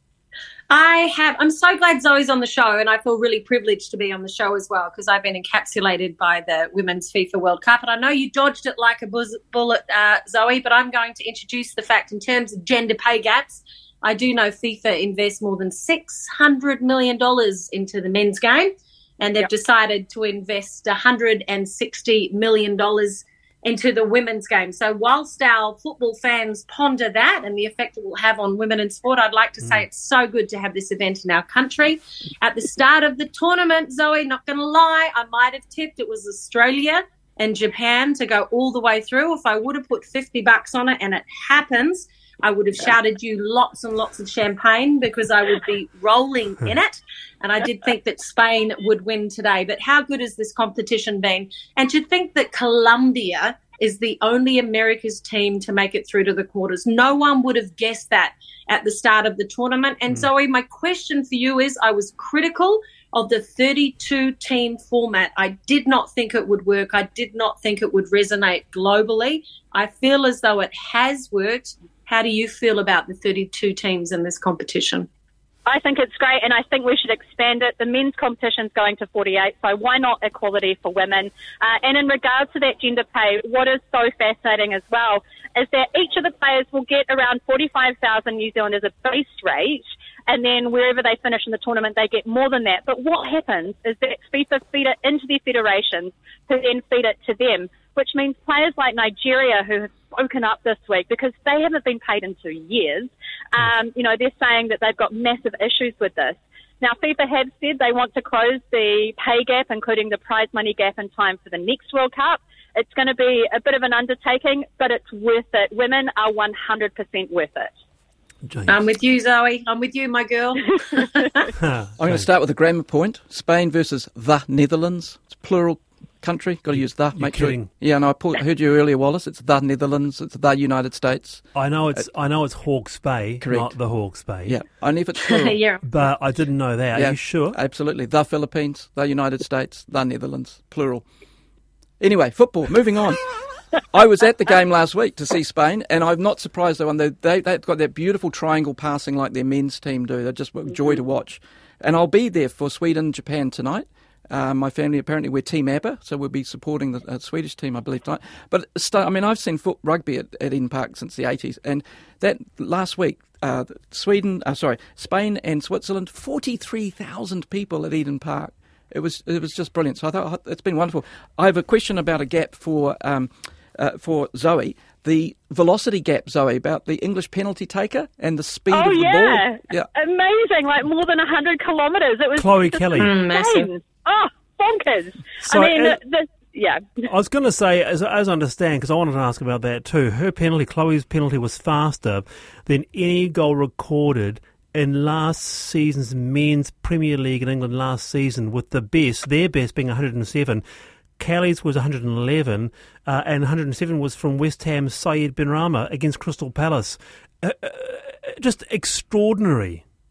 I have. I'm so glad Zoe's on the show, and I feel really privileged to be on the show as well because I've been encapsulated by the Women's FIFA World Cup. And I know you dodged it like a bullet, uh, Zoe, but I'm going to introduce the fact in terms of gender pay gaps I do know FIFA invests more than $600 million into the men's game, and they've yep. decided to invest $160 million into the women's game. So, whilst our football fans ponder that and the effect it will have on women in sport, I'd like to mm. say it's so good to have this event in our country. At the start of the tournament, Zoe, not going to lie, I might have tipped it was Australia and Japan to go all the way through. If I would have put 50 bucks on it, and it happens, I would have shouted you lots and lots of champagne because I would be rolling in it. And I did think that Spain would win today. But how good has this competition been? And to think that Colombia is the only America's team to make it through to the quarters. No one would have guessed that at the start of the tournament. And mm. Zoe, my question for you is I was critical of the 32 team format. I did not think it would work. I did not think it would resonate globally. I feel as though it has worked. How do you feel about the 32 teams in this competition? I think it's great, and I think we should expand it. The men's competition is going to 48, so why not equality for women? Uh, and in regards to that gender pay, what is so fascinating as well is that each of the players will get around 45,000 New Zealand as a base rate, and then wherever they finish in the tournament, they get more than that. But what happens is that FIFA feed it into their federations, who then feed it to them, which means players like Nigeria, who have spoken up this week because they haven't been paid in two years. Um, you know, they're saying that they've got massive issues with this. Now, FIFA have said they want to close the pay gap, including the prize money gap, in time for the next World Cup. It's going to be a bit of an undertaking, but it's worth it. Women are 100% worth it. James. I'm with you, Zoe. I'm with you, my girl. I'm going to start with a grammar point. Spain versus the Netherlands. It's plural country. Got to use the. You're make kidding. sure. Yeah, and I heard you earlier, Wallace. It's the Netherlands. It's the United States. I know it's. Uh, I know it's Hawke's Bay, correct. not the Hawke's Bay. Yeah, only if it's plural. yeah. But I didn't know that. Yeah, Are you sure? Absolutely. The Philippines, the United States, the Netherlands, plural. Anyway, football. Moving on. I was at the game last week to see Spain, and I'm not surprised they won. They, they, they've got that beautiful triangle passing like their men's team do. They're just a joy to watch. And I'll be there for Sweden Japan tonight. Uh, my family apparently we're Team ABBA, so we'll be supporting the uh, Swedish team, I believe, tonight. But I mean, I've seen foot rugby at, at Eden Park since the 80s, and that last week, uh, Sweden, uh, sorry, Spain and Switzerland, 43,000 people at Eden Park. It was it was just brilliant. So I thought oh, it's been wonderful. I have a question about a gap for um, uh, for Zoe. The velocity gap, Zoe, about the English penalty taker and the speed oh, of the yeah. ball. Yeah, amazing! Like more than hundred kilometres. It was Chloe Kelly. Mm, oh, bonkers! So, I mean, the, yeah. I was going to say, as, as I understand, because I wanted to ask about that too. Her penalty, Chloe's penalty, was faster than any goal recorded in last season's men's Premier League in England last season, with the best, their best being 107. Kelly's was 111, uh, and 107 was from West Ham's Said Benrahma against Crystal Palace. Uh, uh, just extraordinary.